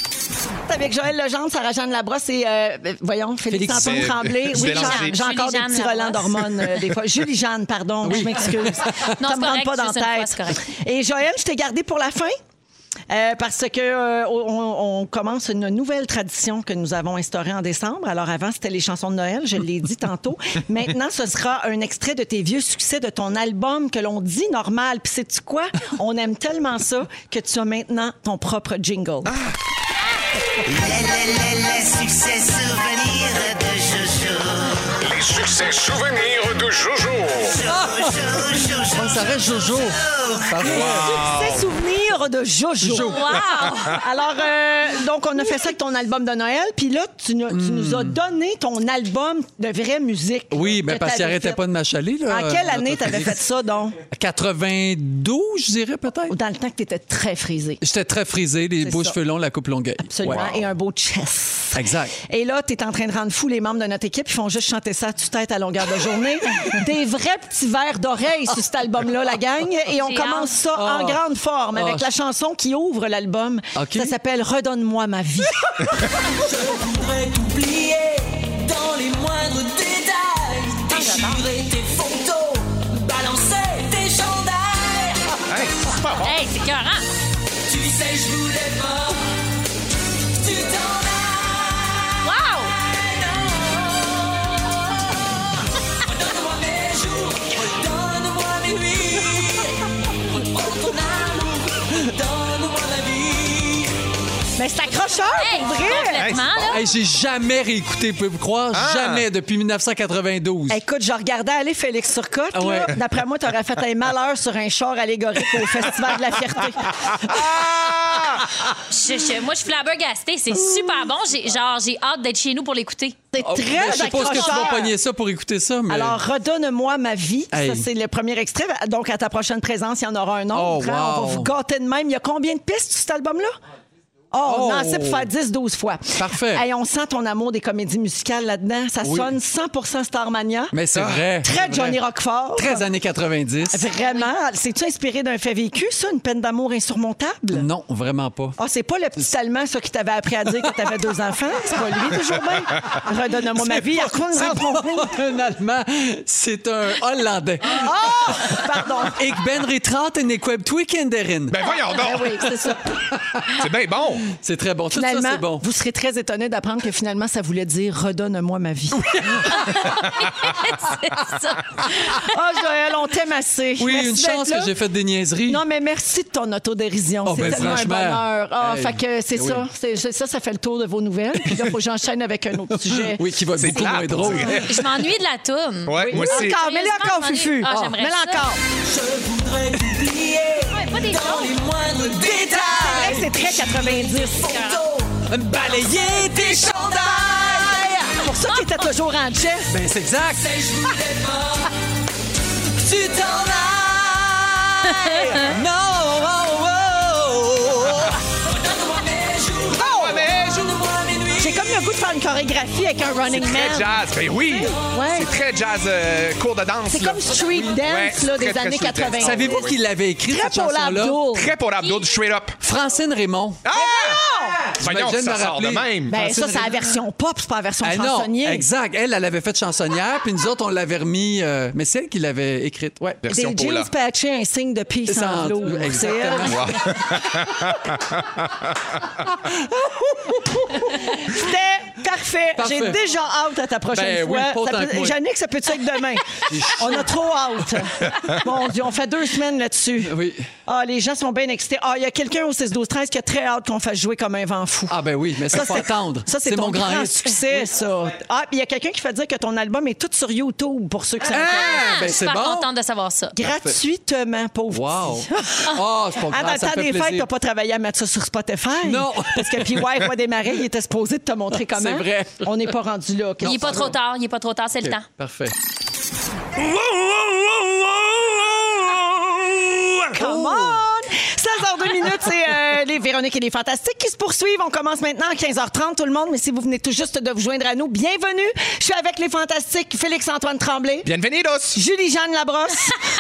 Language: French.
Avec Joël Legendre, Sarah-Jeanne Labrosse et, euh, voyons, Félix-Antoine Félix- Tremblay. Julie Oui, j'ai- Jeanne. j'ai encore des Julie petits Jeanne relents Labrosse. d'hormones euh, des fois. Julie-Jeanne, pardon, je m'excuse. Non, Ça c'est me rentre correct, pas dans la juste une fois, tête. c'est correct. Et Joël, je t'ai gardé pour la fin. euh, parce que euh, on, on commence une nouvelle tradition que nous avons instaurée en décembre. Alors avant c'était les chansons de Noël, je l'ai dit tantôt. Maintenant ce sera un extrait de tes vieux succès de ton album que l'on dit normal. Puis sais-tu quoi On aime tellement ça que tu as maintenant ton propre jingle. Les succès souvenirs de Jojo. Les succès souvenirs de Jojo. Jojo, Jojo. Ça reste Jojo. Ça reste- Succès souvenir de Jojo. Wow! Alors, euh, donc, on a fait ça avec ton album de Noël. Puis là, tu, nous- tu nous as donné ton album de vraie musique. Hmm. Oui, mais que parce qu'il t'avais arrêtait fait. pas de m'achaler. là, En quelle notre année t'avais Félix. fait ça, donc? 92, je dirais peut-être. Dans le temps que t'étais très frisé. J'étais très frisé, les C'est beaux ça. cheveux longs, la coupe longueuil. Absolument. Ouais. Et un beau chess. Exact. Et là, tu es en train de rendre fou les membres de notre équipe. Ils font juste chanter ça à tue-tête à longueur de journée. Des vrais petits verres d'oreille sur cet album-là, la gang. Et on J'ai commence ça en grande forme avec Oh. la chanson qui ouvre l'album. OK. Ça s'appelle Redonne-moi ma vie. pourrais t'oublier dans les moindres détails. Ah, Déchirer tes photos, balancer tes gendarmes. Hey, c'est pas bon. Hey, c'est écœurant. Tu sais, je voulais pas. que Tu t'en ailles. Wow! Ah, Redonne-moi mes jours, redonne-moi mes nuits. Reprends ton amour, redonne-moi la vie. Mais c'est accrocheur, Hey, pour vrai! complètement, là. Hey, j'ai jamais réécouté, pouvez-vous croire? Ah! Jamais, depuis 1992. Écoute, je regardais aller Félix Turcotte. Ah ouais. là. D'après moi, t'aurais fait un malheur sur un char allégorique au Festival de la Fierté. Ah! Je- je- moi, je suis flabbergastée. C'est super bon. J'ai, genre, j'ai hâte d'être chez nous pour l'écouter. C'est Oh, très mais je sais pas ce que tu vas accrocheur. pogner ça pour écouter ça, mais... Alors, redonne-moi ma vie. Hey. Ça, c'est le premier extrait. Donc, à ta prochaine présence, il y en aura un autre. Oh, hein. On wow. va vous gâter de même. Il y a combien de pistes sur cet album-là? Oh, on Oh. en sait pour faire 10-12 fois. Parfait. Hey, on sent ton amour des comédies musicales là-dedans. Ça Oui. sonne 100 Starmania. Mais c'est vrai. c'est Très vrai. Johnny Rockford. Très années 90. Vraiment. C'est-tu inspiré d'un fait vécu, ça, une peine d'amour insurmontable? Non, vraiment pas. Ah, c'est pas le petit allemand, ça, qui t'avait appris à dire que t'avais deux enfants? C'est pas lui, toujours bien? Redonne-moi ma vie. Arcon- un Allemand, c'est un Hollandais. Ah! Pardon. Ik ben retraat en ik heb twee kinderen. Ben voyons donc. Oui, c'est ça. C'est bien bon. C'est très bon. Tout ça, Finalement, c'est bon. vous serez très étonné d'apprendre que finalement, ça voulait dire redonne-moi ma vie. c'est ça. Ah, Joël, on t'aime assez. Oui, Merci une d'être chance là. que j'ai fait des niaiseries. Non, mais merci de ton autodérision. Oh, c'est ben, tellement un franchement. bonheur. Ah, Hey. fait que c'est Eh oui. ça. C'est- c'est- ça, ça fait le tour de vos nouvelles. Puis là, faut que j'enchaîne avec un autre sujet. Oui, qui va être C'est beaucoup plate, moins on drôle. dirait. Je m'ennuie de la toune. Ouais, moi aussi. Encore, mets-le encore, Sérieusement, Fufu. Ah, Ah, j'aimerais mets-le ça. encore. Je voudrais t'oublier Ouais, pas des dans les choses. moindres détails. Hey, c'est très 90. Balayer tes chandails C'est pour ça qu'il était toujours en chef. Ben, c'est exact. Et je voulais pas que tu t'en ailles hein? Non! Redonne-moi mes jours, Oh! redonne-moi mes nuits J'ai comme le goût de faire une chorégraphie avec un running Très man. jazz, ben oui! Ouais. C'est très jazz, euh, cours de danse. C'est là. comme street dance Ouais, là, très, des très années street dance. 80. Savez-vous qui l'avait écrit, Très cette Paul chanson-là? Abdul. Très pour Abdul, straight up. Francine Raymond. Ah! Voyons, J'imagine ça me sort de rappeler. même. Ben, ça, Francine c'est la Raymond. version pop, c'est pas la version Ah non, chansonnier. exact. Elle, elle avait fait chansonnière, puis nous autres, on l'avait remis... euh, mais c'est elle qui l'avait écrite, ouais. Des Version jeans Paula. patchés, un signe de peace Sans- sans l'eau. C'est euh, elle. Euh, Exactement. C'était parfait. Parfait. J'ai déjà hâte à ta Ben prochaine oui, pas fois. Ça autant peut- que moi. Yannick, ça peut-tu être demain? on a trop hâte. Mon Dieu, on fait deux semaines là-dessus. Oui. Ah, les gens sont bien excités. Ah, il y a quelqu'un au 6 12 13 qui a très hâte qu'on fasse jouer comme un vent fou. Ah ben oui, mais ça, faut c'est- attendre. Ça, c'est C'est ton mon grand hit. succès, ça. Ah, puis il y a quelqu'un qui fait dire que ton album est tout sur YouTube pour ceux qui savent. Ah, ben je suis c'est pas bon. contente de savoir ça. Gratuitement, pauvre Wow. petit. Ah, c'est pas grave, Ah, dans le ça temps fait des fêtes, plaisir. t'as pas travaillé à mettre ça sur Spotify. Non. Parce que PY, Roi des Marais, il était supposé de te montrer comment. C'est vrai. On n'est pas rendu là. Il n'est pas trop tard, il n'est pas trop tard, c'est le temps. Parfait. Come Oh. on! 16h02 minutes, c'est euh, les Véroniques et les Fantastiques qui se poursuivent. On commence maintenant à 15h30, tout le monde. Mais si vous venez tout juste de vous joindre à nous, bienvenue. Je suis avec les Fantastiques, Félix-Antoine Tremblay. Bienvenidos! Julie-Jeanne Labrosse,